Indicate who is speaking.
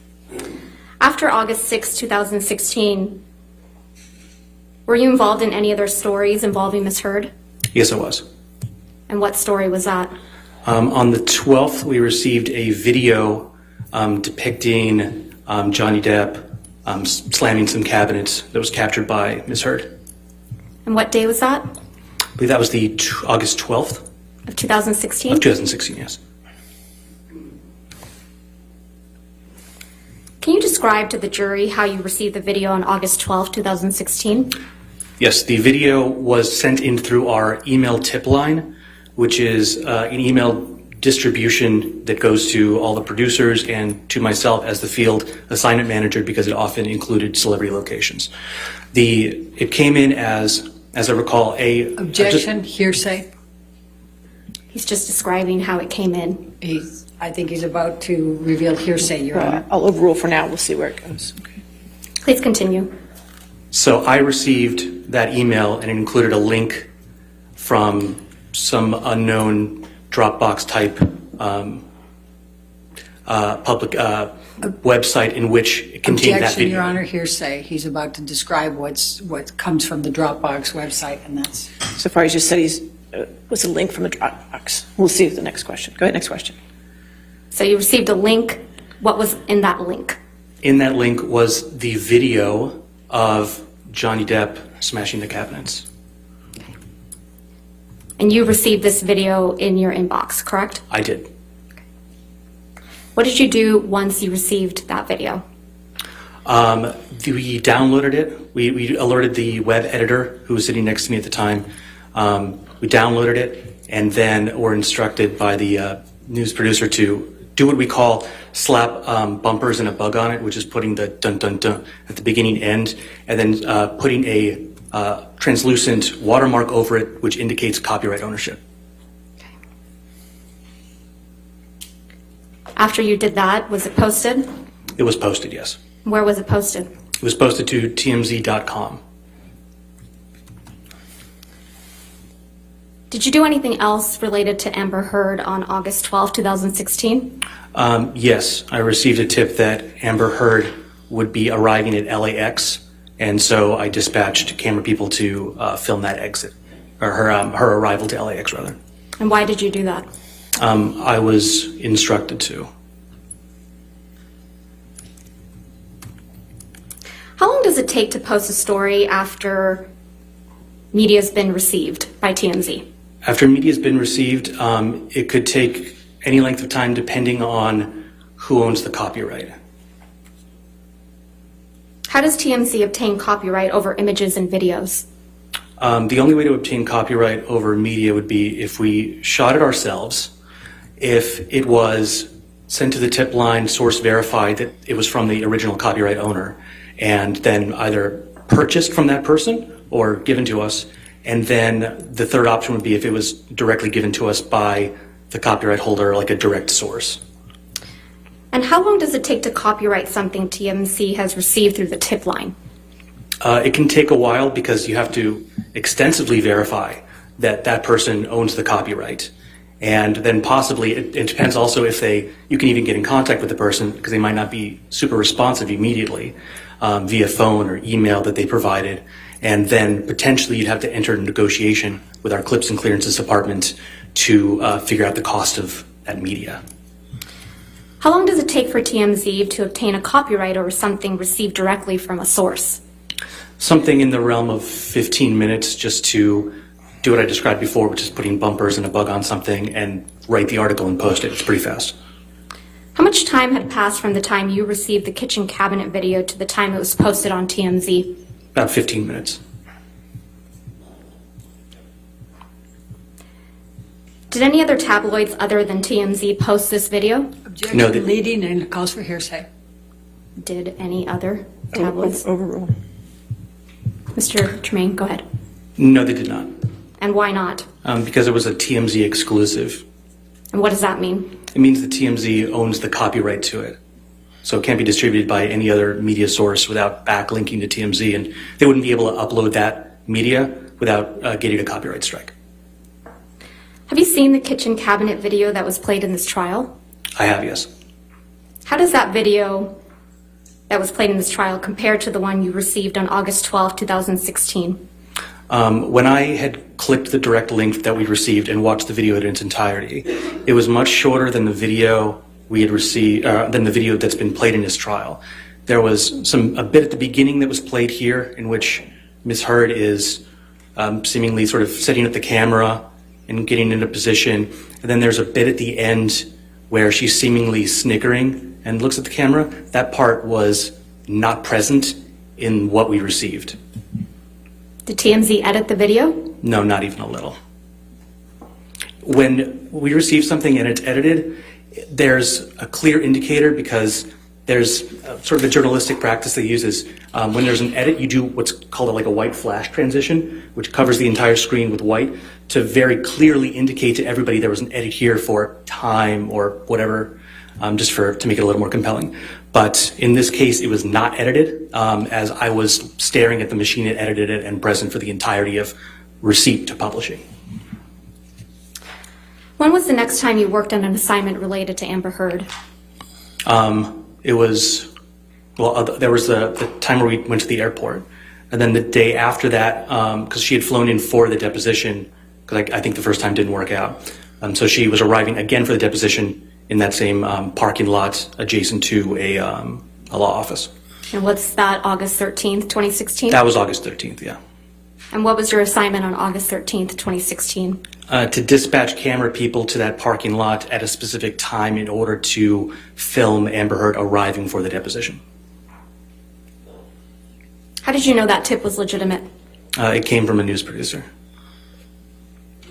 Speaker 1: After August 6, 2016, were you involved in any other stories involving Ms. Heard?
Speaker 2: Yes, I was.
Speaker 1: And what story was that?
Speaker 2: Um, on the 12th, we received a video um, depicting um, Johnny Depp um, s- slamming some cabinets that was captured by Ms. Heard.
Speaker 1: And what day was that
Speaker 2: I believe that was the t- August 12th
Speaker 1: of
Speaker 2: of
Speaker 1: 2016?
Speaker 2: 2016, yes.
Speaker 1: Can you describe to the jury how you received the video on August 12, 2016?
Speaker 2: Yes, the video was sent in through our email tip line, which is uh, an email distribution that goes to all the producers and to myself as the field assignment manager because it often included celebrity locations. The it came in as, as I recall, a
Speaker 3: Objection, hearsay.
Speaker 1: He's just describing how it came in.
Speaker 3: He's, I think he's about to reveal hearsay, Your
Speaker 4: Uh,
Speaker 3: Honor.
Speaker 4: I'll overrule for now, we'll see where it goes.
Speaker 1: Please continue.
Speaker 2: So I received that email and it included a link from some unknown Dropbox type um, uh, public uh, website in which it contained that
Speaker 3: Objection,
Speaker 2: video.
Speaker 3: Your Honor, hearsay. He's about to describe what's, what comes from the Dropbox website, and that's,
Speaker 4: So far, he's just said he's, uh, was a link from a Dropbox. We'll see the next question. Go ahead, next question.
Speaker 1: So you received a link. What was in that link?
Speaker 2: In that link was the video of Johnny Depp smashing the cabinets.
Speaker 1: And you received this video in your inbox, correct?
Speaker 2: I did.
Speaker 1: What did you do once you received that video?
Speaker 2: Um, we downloaded it. We, we alerted the web editor who was sitting next to me at the time. Um, we downloaded it and then were instructed by the uh, news producer to do what we call slap um, bumpers and a bug on it, which is putting the dun dun dun at the beginning end and then uh, putting a uh, translucent watermark over it, which indicates copyright ownership.
Speaker 1: After you did that, was it posted?
Speaker 2: It was posted, yes.
Speaker 1: Where was it posted?
Speaker 2: It was posted to tmz.com.
Speaker 1: Did you do anything else related to Amber Heard on August 12, 2016?
Speaker 2: Um, yes, I received a tip that Amber Heard would be arriving at LAX, and so I dispatched camera people to uh, film that exit, or her um, her arrival to LAX rather.
Speaker 1: And why did you do that?
Speaker 2: Um, I was instructed to.
Speaker 1: How long does it take to post a story after media's been received by TMZ?
Speaker 2: After media's been received, um, it could take any length of time depending on who owns the copyright.
Speaker 1: How does TMZ obtain copyright over images and videos?
Speaker 2: Um, the only way to obtain copyright over media would be if we shot it ourselves, if it was sent to the tip line, source verified that it was from the original copyright owner, and then either purchased from that person or given to us. And then the third option would be if it was directly given to us by the copyright holder, like a direct source.
Speaker 1: And how long does it take to copyright something TMZ has received through the tip line?
Speaker 2: Uh, it can take a while because you have to extensively verify that that person owns the copyright. And then possibly, it, it depends also if they, you can even get in contact with the person because they might not be super responsive immediately um, via phone or email that they provided. And then potentially you'd have to enter a negotiation with our clips and clearances department to uh, figure out the cost of that media.
Speaker 1: How long does it take for TMZ to obtain a copyright over something received directly from a source?
Speaker 2: something in the realm of 15 minutes just to do what I described before, which is putting bumpers and a bug on something and write the article and post it. It's pretty fast.
Speaker 1: How much time had passed from the time you received the kitchen cabinet video to the time it was posted on TMZ?
Speaker 2: About 15 minutes.
Speaker 1: Did any other tabloids other than TMZ post this video?
Speaker 2: No, the-
Speaker 3: objection leading and it calls for hearsay.
Speaker 1: Did any other tabloids?
Speaker 4: Overrule.
Speaker 1: Mr. Tremaine, go ahead.
Speaker 2: No, they did not.
Speaker 1: And why not?
Speaker 2: Um, because it was a TMZ exclusive.
Speaker 1: And what does that mean?
Speaker 2: It means the TMZ owns the copyright to it. So it can't be distributed by any other media source without backlinking to TMZ. And they wouldn't be able to upload that media without uh, getting a copyright strike.
Speaker 1: Have you seen the kitchen cabinet video that was played in this trial?
Speaker 2: I have, yes.
Speaker 1: How does that video that was played in this trial compare to the one you received on August 12, 2016?
Speaker 2: Um, when I had clicked the direct link that we received and watched the video in its entirety, it was much shorter than the video we had received uh, than the video that's been played in this trial. There was some a bit at the beginning that was played here in which Ms. Hurd is um, seemingly sort of setting up the camera and getting into position, and then there's a bit at the end where she's seemingly snickering and looks at the camera. That part was not present in what we received.
Speaker 1: Did TMZ edit the video?
Speaker 2: No, not even a little. When we receive something and it's edited, there's a clear indicator because there's a, sort of a journalistic practice they use is um, when there's an edit, you do what's called like a white flash transition, which covers the entire screen with white to very clearly indicate to everybody there was an edit here for time or whatever, um, just for to make it a little more compelling. But in this case, it was not edited, um, as I was staring at the machine that edited it and present for the entirety of receipt to publishing.
Speaker 1: When was the next time you worked on an assignment related to Amber Heard?
Speaker 2: Um, it was, well, uh, there was the, the time where we went to the airport. And then the day after that, because she had flown in for the deposition, because I, I think the first time didn't work out. Um, so she was arriving again for the deposition in that same um, parking lot adjacent to a, um, a law office.
Speaker 1: And what's that, August 13th, 2016?
Speaker 2: That was August 13th, yeah.
Speaker 1: And what was your assignment on August 13th, 2016?
Speaker 2: uh, to dispatch camera people to that parking lot at a specific time in order to film Amber Heard arriving for the deposition.
Speaker 1: How did you know that tip was legitimate?
Speaker 2: Uh, it came from a news producer.